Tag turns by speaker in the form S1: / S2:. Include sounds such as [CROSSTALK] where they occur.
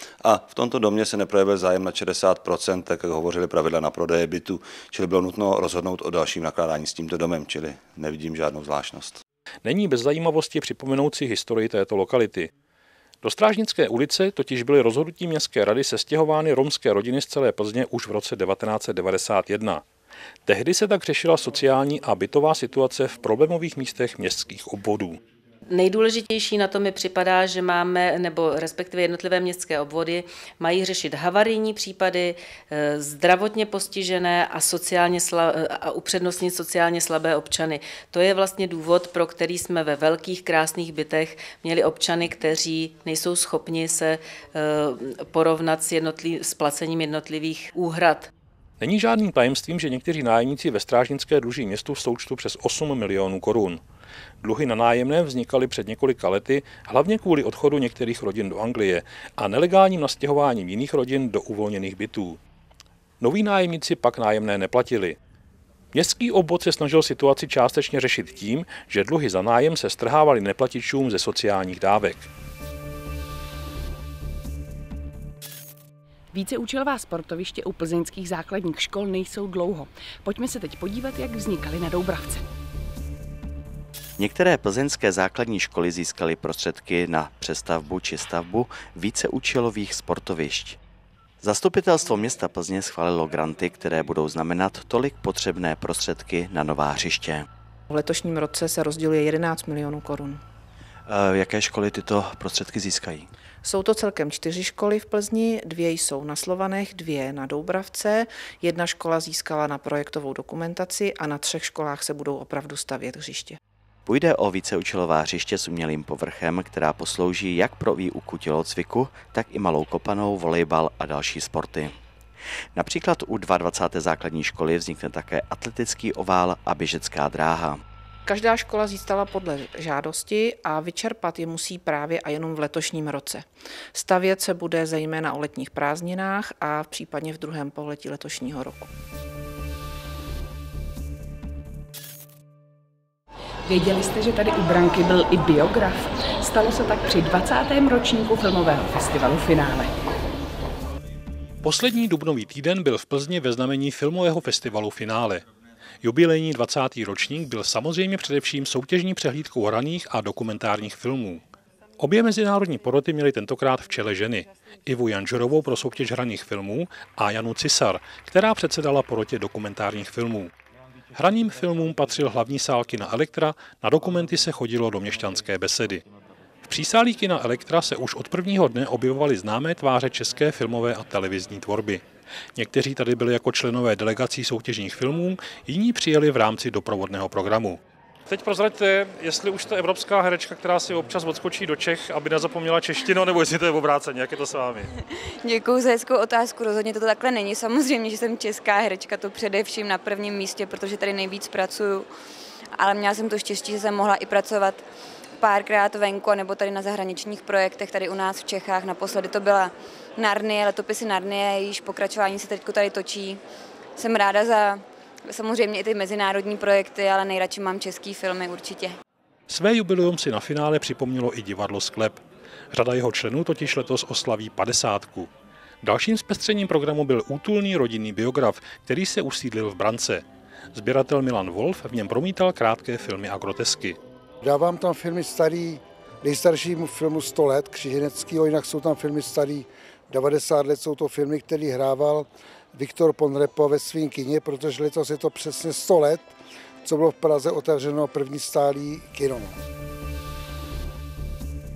S1: A v tomto domě se neprojevil zájem na 60%, tak jak hovořili pravidla na prodeje bytu, čili bylo nutno rozhodnout o dalším nakládání s tímto domem, čili nevidím žádnou zvláštnost.
S2: Není bez zajímavosti připomenout si historii této lokality. Do Strážnické ulice totiž byly rozhodnutí městské rady sestěhovány romské rodiny z celé Plzně už v roce 1991. Tehdy se tak řešila sociální a bytová situace v problémových místech městských obvodů.
S3: Nejdůležitější na to mi připadá, že máme, nebo respektive jednotlivé městské obvody, mají řešit havarijní případy, eh, zdravotně postižené a, sociálně sla, a upřednostnit sociálně slabé občany. To je vlastně důvod, pro který jsme ve velkých krásných bytech měli občany, kteří nejsou schopni se eh, porovnat s, jednotliv, s placením jednotlivých úhrad.
S2: Není žádným tajemstvím, že někteří nájemníci ve Strážnické dluží městu v součtu přes 8 milionů korun. Dluhy na nájemné vznikaly před několika lety, hlavně kvůli odchodu některých rodin do Anglie a nelegálním nastěhováním jiných rodin do uvolněných bytů. Noví nájemníci pak nájemné neplatili. Městský obvod se snažil situaci částečně řešit tím, že dluhy za nájem se strhávaly neplatičům ze sociálních dávek.
S4: Víceúčelová sportoviště u plzeňských základních škol nejsou dlouho. Pojďme se teď podívat, jak vznikaly na Doubravce.
S5: Některé plzeňské základní školy získaly prostředky na přestavbu či stavbu víceúčelových sportovišť. Zastupitelstvo města Plzně schválilo granty, které budou znamenat tolik potřebné prostředky na nová hřiště.
S6: V letošním roce se rozděluje 11 milionů korun.
S5: Jaké školy tyto prostředky získají?
S6: Jsou to celkem čtyři školy v Plzni, dvě jsou na Slovanech, dvě na Doubravce, jedna škola získala na projektovou dokumentaci a na třech školách se budou opravdu stavět hřiště.
S5: Půjde o víceúčelová hřiště s umělým povrchem, která poslouží jak pro výuku tělocviku, tak i malou kopanou, volejbal a další sporty. Například u 22. základní školy vznikne také atletický ovál a běžecká dráha.
S6: Každá škola získala podle žádosti a vyčerpat je musí právě a jenom v letošním roce. Stavět se bude zejména o letních prázdninách a případně v druhém pololetí letošního roku.
S4: Věděli jste, že tady u Branky byl i biograf? Stalo se tak při 20. ročníku filmového festivalu Finále.
S2: Poslední dubnový týden byl v Plzni ve znamení filmového festivalu Finále. Jubilejní 20. ročník byl samozřejmě především soutěžní přehlídkou hraných a dokumentárních filmů. Obě mezinárodní poroty měly tentokrát v čele ženy. Ivu Janžerovou pro soutěž hraných filmů a Janu Cisar, která předsedala porotě dokumentárních filmů. Hraným filmům patřil hlavní sál kina Elektra, na dokumenty se chodilo do měšťanské besedy. V přísálí kina Elektra se už od prvního dne objevovaly známé tváře české filmové a televizní tvorby. Někteří tady byli jako členové delegací soutěžních filmů, jiní přijeli v rámci doprovodného programu. Teď prozraďte, jestli už to evropská herečka, která si občas odskočí do Čech, aby nezapomněla češtinu, nebo jestli to je obráceně, jak je to s vámi? [LAUGHS]
S7: Děkuji za hezkou otázku, rozhodně to takhle není. Samozřejmě, že jsem česká herečka, to především na prvním místě, protože tady nejvíc pracuju. Ale měla jsem to štěstí, že jsem mohla i pracovat párkrát venku, nebo tady na zahraničních projektech, tady u nás v Čechách. Naposledy to byla Narnie, letopisy Narnie, jejíž pokračování se teď tady točí. Jsem ráda za samozřejmě i ty mezinárodní projekty, ale nejradši mám český filmy určitě.
S2: Své jubileum si na finále připomnělo i divadlo Sklep. Řada jeho členů totiž letos oslaví padesátku. Dalším zpestřením programu byl útulný rodinný biograf, který se usídlil v Brance. Sběratel Milan Wolf v něm promítal krátké filmy a grotesky.
S8: Dávám tam filmy starý, nejstaršímu filmu 100 let, Křiženeckýho, jinak jsou tam filmy starý 90 let, jsou to filmy, který hrával Viktor Ponrepo ve svým kině, protože letos je to přesně 100 let, co bylo v Praze otevřeno první stálý kino.